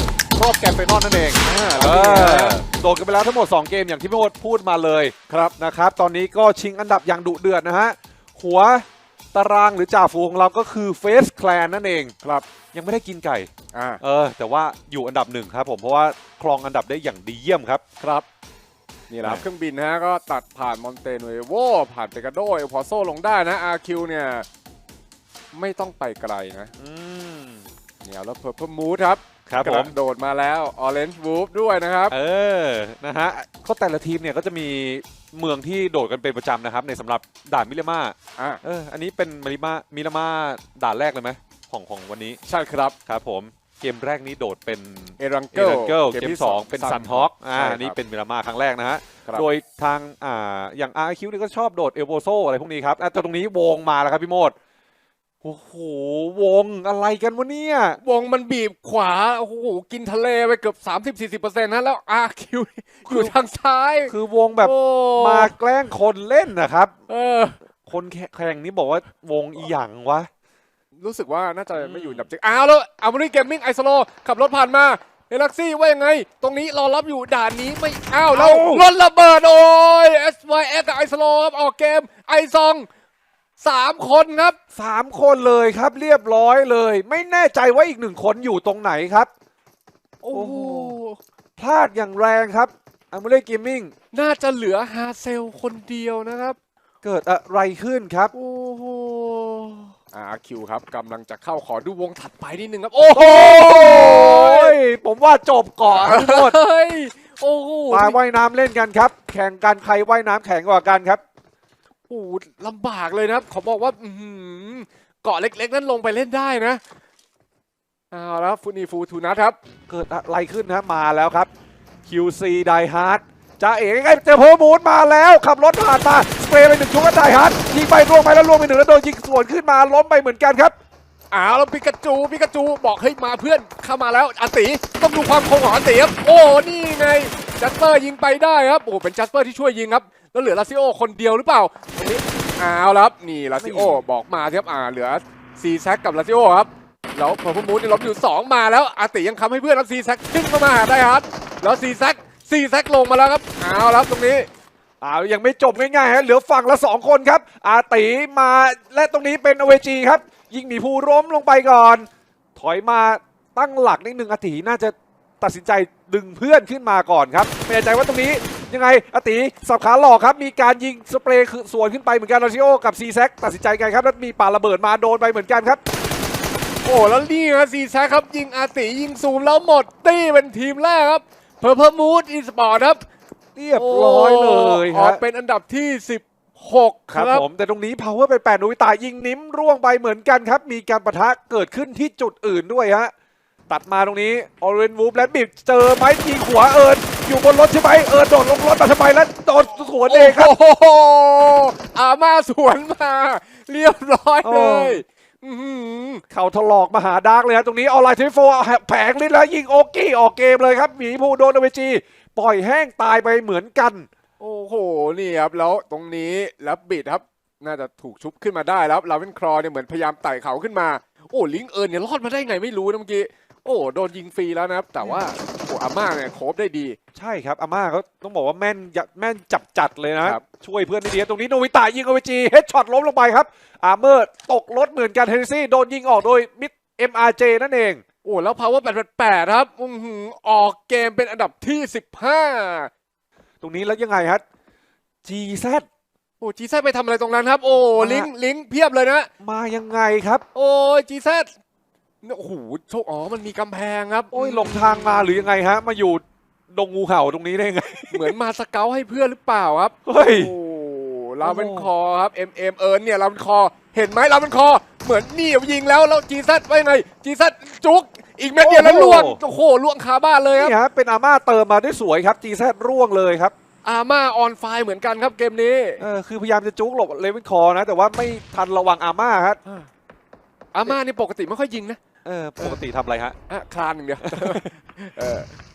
รอบแกรนด์ไฟนอลนั่นเองอ่าเอแล้วนี่อฮะโดดกันไปแล้วทั้งหมด 2 เกมอย่างที่พี่โมดพูดมาเลยครับนะครับ ตอนนี้ก็ชิงอันดับอย่างดุเดือดนะฮะ หัวตารางหรือจ่าฝูงของเราก็คือเฟสแคลนนั่นเองครับ ยังไม่ได้กินไก่อ่าเออ แต่ว่าอยู่อันดับหนึ่งครับผมเพราะว่าครองอันดับได้อย่างดีเยี่ยมครับครับ นี่แหละครับแหม่เครื่องบินนะฮะก็ตัดผ่านมอนเตเนโวผ่านเปกาโดเอลพอโซลงได้นะ RQ เนี่ยไม่ต้องไปไกลนะอืมเนี่ยแล้วเพอร์เพมูดครับครับกผระม โดดมาแล้ว Orange Wolf ด้วยนะครับ เออ นะฮะก็แต่ละทีมเนี่ยก็จะมีเมืองที่โดดกันเป็นประจำนะครับ ในสำหรับด่านมิลามาอ่าเออ อันนี้เป็นมิลามามิลามาด่านแรกเลยไหมของของวันนี้ ใช่ครับ ครับผม เกมแรกนี้โดดเป็นเอรังเอเกิลเ g กิลเกมที่สองเป็นซันฮอ k อ่าใช่ครับอันนี้เป็นมิลามาครั้งแรกนะฮะครับโดยทางอ่าอย่างอาร์คิวนี่ก็ชอบโดดเอลโบโซอะไรพวกนี้ครับอะแต่ตรงนี้วงมาแล้วครับพี่โมดโอ้โห วงอะไรกันวะเนี่ย วงมันบีบขวา โอ้โห กินทะเลไปเกือบ 30-40%นะแล้ว RQ อยู่ทางซ้าย คือวงแบบโอ้มาแกล้งคนเล่นนะครับ เออ คนแข่งนี้บอกว่าวงอีหยังวะ รู้สึกว่าน่าจะไม่อยู่อืมอันดับเจ็ดอ้าวแล้วอามารีเกมมิ่งไอโซโลขับรถผ่านมาเอลักซี่ว่ายังไง ตรงนี้รอรับอยู่ด่านนี้ไม่อ้าวแล้วรถระเบิดโอ้ย SYX กับไอโซโลครับออกเกมไอซองสามคนครับสามคนเลยครับเรียบร้อยเลย ไม่แน่ใจว่าอีกหนึ่งคนอยู่ตรงไหนครับ โอ้โอ้โหโหพลาดอย่างแรงครับอัมูเล่เกมมิ่งน่าจะเหลือฮาเซลคนเดียวนะครับ เกิดอะไรขึ้นครับ โอ้โห อาคิวครับกำลังจะเข้าขอดูวงถัดไปนิดนึงครับ โอ้โหโอ้ยผมว่าจบก่อนทั้งหมดเฮ้ยโอ้โหปลาว่ายน้ำเล่นกันครับ แข่งกันใครว่ายน้ำแข็งกว่ากันครับโอ้โหลำบากเลยนะครับเขาบอกว่าอื้อหือเกาะเล็ก ๆ นั้นลงไปเล่นได้นะเอาแล้วฟูนีฟูทูนัทครับ เกิดอะไรขึ้นนะมาแล้วครับ QC Die Hard จ้าเอ๋ใกล้เจอโพมูนมาแล้ว ขับรถผ่านมาส เปรย์ไปหนึ่งชุดก็ Die Hard ยิงไปร่วงไปแล้วร่วงไปหนึ่งแล้วโดนยิงสวนขึ้นมาล้มไปเหมือนกันครับอ้าวแล้วปิกาจูปิกาจูบอกเฮ้ยมาเพื่อนเข้ามาแล้วอาติต้องดูความคงของอติครับโอ้นี่ไงจัสเปอร์ยิงไปได้ครับโอ้เป็นจัสเปอร์ที่ช่วยยิงครับแล้วเหลือลาซิโอคนเดียวหรือเปล่าตรงนี้อ้าวแล้วครับนี่ลาซิโอบอกมาครับอ่าเหลือซีแซกกับลาซิโอครับแล้วพอพมูนี่ล้มอยู่สองมาแล้วอาติยังค้ำให้เพื่อนแล้วซีแซกขึ้นเข้ามาหาได้ครับแล้วซีแซกซีแซกลงมาแล้วครับอ้าแล้วครับตรงนี้ อ้าวยังไม่จบง่ายๆฮะเหลือฝั่งละ2คนครับ อาตีมาและตรงนี้เป็นอเวจีครับ ยิงมีภูล้มลงไปก่อน ถอยมาตั้งหลักนิดหนึ่งอาตีน่าจะตัดสินใจดึงเพื่อนขึ้นมาก่อนครับไม่แน่ใจว่าตรงนี้ยังไงอาตีสับขาหลอกครับ มีการยิงสเปรย์สวนขึ้นไปเหมือนกันลาชิโอกับซีแซกตัดสินใจไงครับแล้วมีปาระเบิดมาโดนไปเหมือนกันครับโอ้แล้วนี่ฮะซีแซกครับยิงอาติยิงซูมแล้วหมดตี้เป็นทีมแรกครับเพอร์เพอร์มูดอีสปอร์ตครับ เรียบร้อยเลยออฮะกเป็นอันดับที่ 16คครัรับบผมแต่ตรงนี้ power ไปแปดนุยตายยิงนิ้มร่วงไปเหมือนกันครับ มีการประทะเกิดขึ้นที่จุดอื่นด้วยฮะตัดมาตรงนี้ออเรนวูฟและบิดเจอไม้ยิงหัวเอิญอยู่บนรถใช่ไหมเอิญโดดลงรถมาทำไมแล้วโดนสวนเองครับโอ้โหอามาสวนมา เรียบร้อยเลยอื้อหือเข่าถลอกมาหาดาร์กเลยฮะตรงนี้ออนไลน์ทีโฟแผงลิ้นแล้วยิงโอกี้ออกเกมเลยครับหมีภูโดนเอเวจี ปล่อยแห้งตายไปเหมือนกัน โอ้โห นี่ครับ แล้วตรงนี้แล้วบิดครับ น่าจะถูกชุบขึ้นมาได้แล้วลาเวนครอเนี่ยเหมือนพยายามไต่เขาขึ้นมา โอ้ลิงเอิญเนี่ยรอดมาได้ไงไม่รู้นะเมื่อกี้ โอ้โดนยิงฟรีแล้วนะครับ แต่ว่าโอ้อาม่าเนี่ยโคบได้ดี ใช่ครับอาม่าเขาต้องบอกว่าแม่นยะแม่นจับจัดเลยนะ ครับ ช่วยเพื่อนได้ดีตรงนี้โนวิตายิงโอเวจีเฮดช็อตล้มลงไปครับอาร์เมอร์ตกรถเหมือนกันเฮนซี่โดนยิงออกโดยมิด MRJ นั่นเอง โอ้แล้ว power 888 ครับอื้อหือออกเกมเป็นอันดับที่ 15 ตรงนี้แล้วยังไงฮะ GZ โอ้จีแซไปทำอะไรตรงนั้นครับ โอ้มา ลิงก์ลิงก์เพียบเลยนะ มายังไงครับ โอ้ยจีแซโอ้โหโชคอ๋อมันมีกำแพงครับโอ้ยหลงทางมาหรือยังไงฮะ มาอยู่ดงงูเห่าตรงนี้ได้ยังไง เหมือนมาสเกลให้เพื่อนหรือเปล่าครับ เฮ้ย โอ้ลาเป็นคอครับ M M เอิร์นเนี่ยลาเป็นคอ เห็นไหมลาเป็นคอ เหมือนนี่ยิงแล้วแล้วจีซัดว่ายังไงจีซัดจุก อีกเม็ดเดียวแล้วล่วงโอ้โหล่วงคาบ้านเลยครับ นี่ฮะเป็นอาม่าเติมมาได้สวยครับ GZ ร่วงเลยครับอาม่าออนไฟเหมือนกันครับเกมนี้ เออคือพยายามจะจุกหลบเลวินคอนะ แต่ว่าไม่ทันระวังอาม่าครับอาม่านี่ปกติไม่ค่อยยิงนะเออปกติทำอะไรฮะอะคลานอย่างเดียวเออ